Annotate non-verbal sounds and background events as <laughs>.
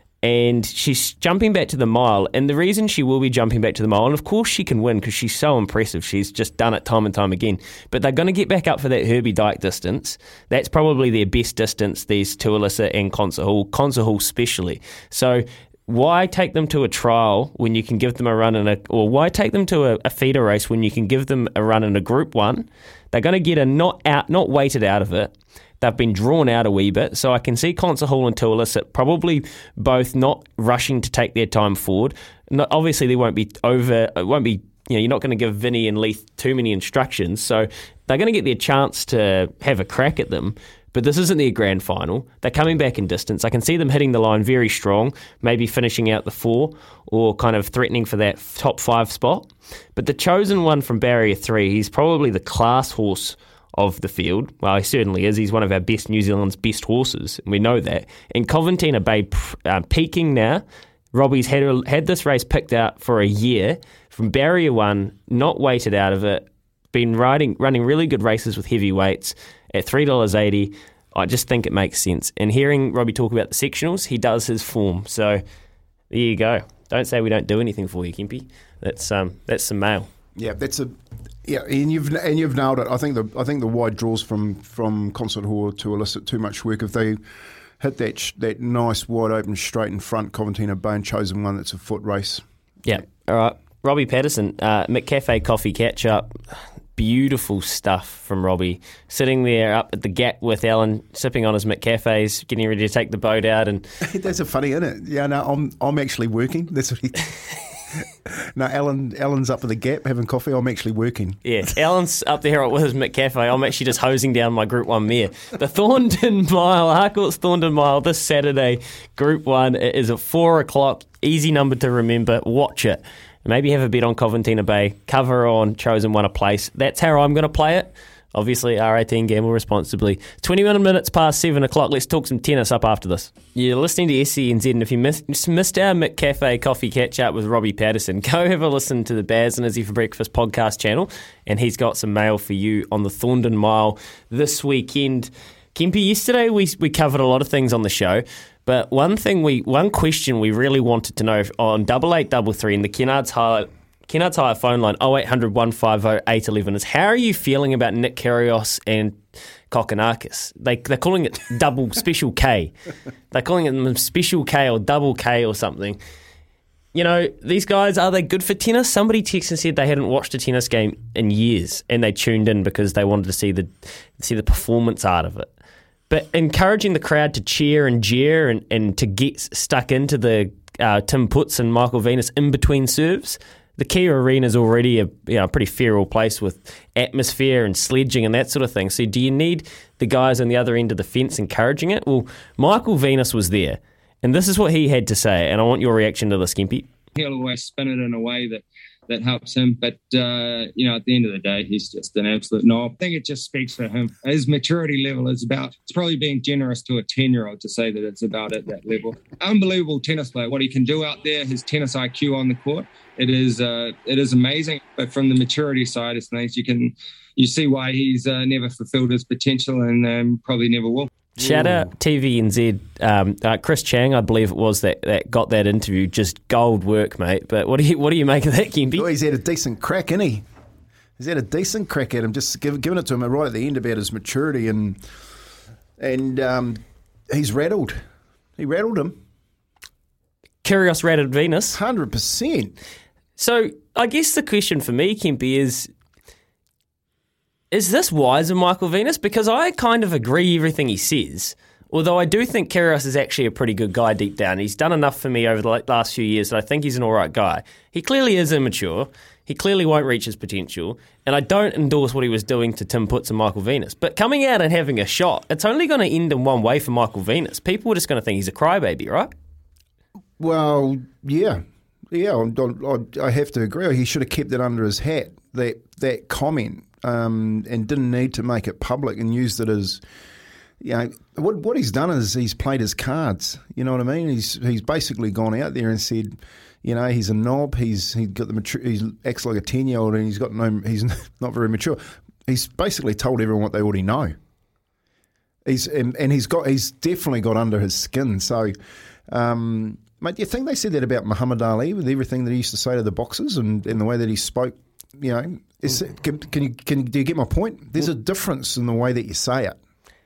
And she's jumping back to the mile. And the reason she will be jumping back to the mile, and of course she can win because she's so impressive. She's just done it time and time again. But they're going to get back up for that Herbie Dyke distance. That's probably their best distance, these two Alyssa and Concert Hall, Concert Hall specially. So why take them to a trial when you can give them a run in a, or why take them to a, a feeder race when you can give them a run in a Group One? They're going to get a not out, not weighted out of it. They've been drawn out a wee bit, so I can see Concert Hall and Tualicet probably both not rushing to take their time forward. No, obviously, they won't be over. It won't be. You know, you're not going to give Vinny and Leith too many instructions, so they're going to get their chance to have a crack at them but this isn't their grand final. They're coming back in distance. I can see them hitting the line very strong, maybe finishing out the four or kind of threatening for that top five spot. But the chosen one from barrier three, he's probably the class horse of the field. Well, he certainly is. He's one of our best New Zealand's best horses, and we know that. In Coventina Bay, uh, peaking now. Robbie's had, had this race picked out for a year from barrier one, not weighted out of it, been riding, running really good races with heavyweights at three dollars eighty. I just think it makes sense. And hearing Robbie talk about the sectionals, he does his form. So there you go. Don't say we don't do anything for you, Kempy. That's um that's some mail. Yeah, that's a yeah, and you've and you've nailed it. I think the I think the wide draws from from concert hall to elicit too much work if they hit that sh- that nice wide open straight in front Coventina Bay and chosen one that's a foot race. Yeah. All right. Robbie Patterson, uh, McCafe coffee catch up beautiful stuff from Robbie. Sitting there up at the gap with Alan, sipping on his McCafes, getting ready to take the boat out. And <laughs> that's a funny, isn't it? Yeah, no, I'm I'm actually working. That's what he. <laughs> no, Alan. Alan's up at the gap having coffee. I'm actually working. Yeah, Alan's up there with his McCafe. I'm actually just hosing down my Group One mare. The Thorndon <laughs> Mile, Harcourt's Thorndon Mile, this Saturday, Group One. It is at four o'clock. Easy number to remember. Watch it. Maybe have a bet on Coventina Bay, cover on Chosen One a place. That's how I'm going to play it. Obviously, R18 gamble responsibly. 21 minutes past 7 o'clock. Let's talk some tennis up after this. You're listening to SENZ, and if you missed, missed our McCafe coffee catch up with Robbie Patterson, <laughs> go have a listen to the Baz and Izzy for Breakfast podcast channel, and he's got some mail for you on the Thorndon Mile this weekend. Kempy, yesterday we, we covered a lot of things on the show. But one thing we, one question we really wanted to know on double eight double three in the Kennards Hire, Kennards Hire phone line 0800 150 811 is how are you feeling about Nick Kyrgios and Kokkinakis? They they're calling it double <laughs> special K. They're calling it special K or double K or something. You know, these guys are they good for tennis? Somebody texted and said they hadn't watched a tennis game in years, and they tuned in because they wanted to see the see the performance out of it but encouraging the crowd to cheer and jeer and, and to get stuck into the uh, Tim Putz and Michael Venus in between serves. The Kia Arena is already a you know, pretty feral place with atmosphere and sledging and that sort of thing. So, do you need the guys on the other end of the fence encouraging it? Well, Michael Venus was there, and this is what he had to say. And I want your reaction to this, Skimpy. He'll always spin it in a way that that helps him. But uh, you know, at the end of the day, he's just an absolute knob. I think it just speaks for him. His maturity level is about. It's probably being generous to a ten-year-old to say that it's about at that level. Unbelievable tennis player. What he can do out there, his tennis IQ on the court, it is uh, it is amazing. But from the maturity side of things, you can you see why he's uh, never fulfilled his potential and um, probably never will. Shout out TVNZ. Um, uh, Chris Chang, I believe it was that, that got that interview. Just gold work, mate. But what do you what do you make of that, Gimpy? Oh, he's had a decent crack, isn't he? he's had a decent crack at him, just give, giving it to him right at the end about his maturity and and um, he's rattled. He rattled him. Kyrgios rattled Venus. Hundred percent. So I guess the question for me, Kempy, is is this wise of Michael Venus? Because I kind of agree everything he says. Although I do think Kyrgios is actually a pretty good guy deep down. He's done enough for me over the last few years that I think he's an all right guy. He clearly is immature. He clearly won't reach his potential. And I don't endorse what he was doing to Tim Putz and Michael Venus. But coming out and having a shot, it's only going to end in one way for Michael Venus. People are just going to think he's a crybaby, right? Well, yeah, yeah. I'm, I have to agree. He should have kept it under his hat. That that comment, um, and didn't need to make it public and used it as. You know, what what he's done is he's played his cards. You know what I mean? He's he's basically gone out there and said, you know, he's a knob. He's he got the mature. He acts like a ten year old, and he's got no. He's <laughs> not very mature. He's basically told everyone what they already know. He's and, and he's got he's definitely got under his skin. So, um, mate, do you think they said that about Muhammad Ali with everything that he used to say to the boxers and, and the way that he spoke? You know, is, can, can you can do you get my point? There's a difference in the way that you say it.